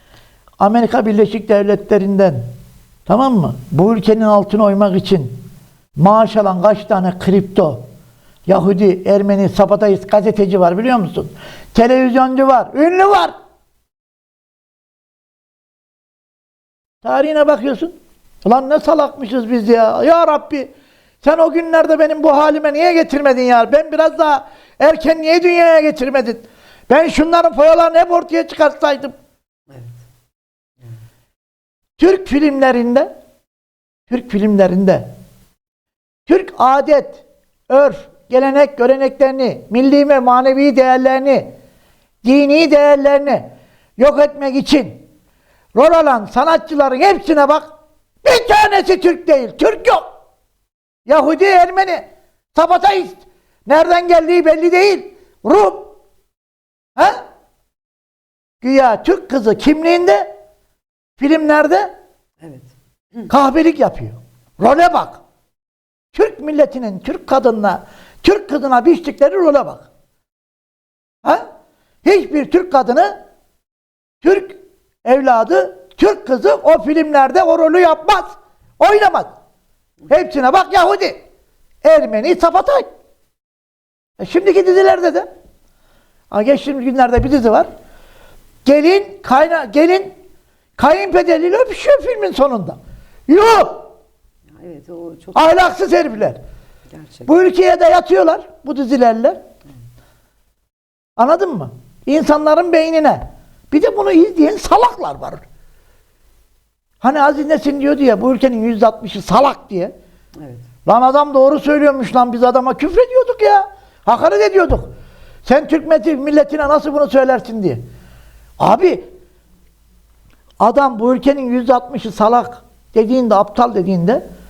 Amerika Birleşik Devletleri'nden tamam mı? Bu ülkenin altına oymak için maaş alan kaç tane kripto Yahudi, Ermeni, Sabadayız gazeteci var biliyor musun? Televizyoncu var, ünlü var. Tarihine bakıyorsun. Ulan ne salakmışız biz ya. Ya Rabbi sen o günlerde benim bu halime niye getirmedin ya? Ben biraz daha erken niye dünyaya getirmedin? Ben şunların foyalarını hep ortaya çıkartsaydım. Evet. Türk filmlerinde Türk filmlerinde Türk adet, örf, gelenek, göreneklerini, milli ve manevi değerlerini, dini değerlerini yok etmek için rol alan sanatçıların hepsine bak. Bir tanesi Türk değil. Türk yok. Yahudi, Ermeni, Sabataist. Nereden geldiği belli değil. Rum. Ha? Güya Türk kızı kimliğinde filmlerde Evet. kahvelik yapıyor. Role bak. Türk milletinin Türk kadınına, Türk kızına biçtikleri role bak. Ha? Hiçbir Türk kadını, Türk evladı, Türk kızı o filmlerde o rolü yapmaz. Oynamaz. Hepsine bak Yahudi. Ermeni, Sapatay. E şimdiki dizilerde de. Ha geçtiğimiz günlerde bir dizi var. Gelin, kayna, gelin kayınpederiyle öpüşüyor filmin sonunda. Yok. Evet o çok Ahlaksız herifler. gerçek. Bu ülkeye de yatıyorlar bu dizilerle. Anladın mı? İnsanların beynine. Bir de bunu izleyen salaklar var. Hani Aziz Nesin diyordu ya bu ülkenin yüzde altmışı salak diye. Evet. Lan adam doğru söylüyormuş lan biz adama küfrediyorduk ya. Hakaret ediyorduk. Sen Türk milleti- milletine nasıl bunu söylersin diye. Abi adam bu ülkenin yüzde altmışı salak dediğinde aptal dediğinde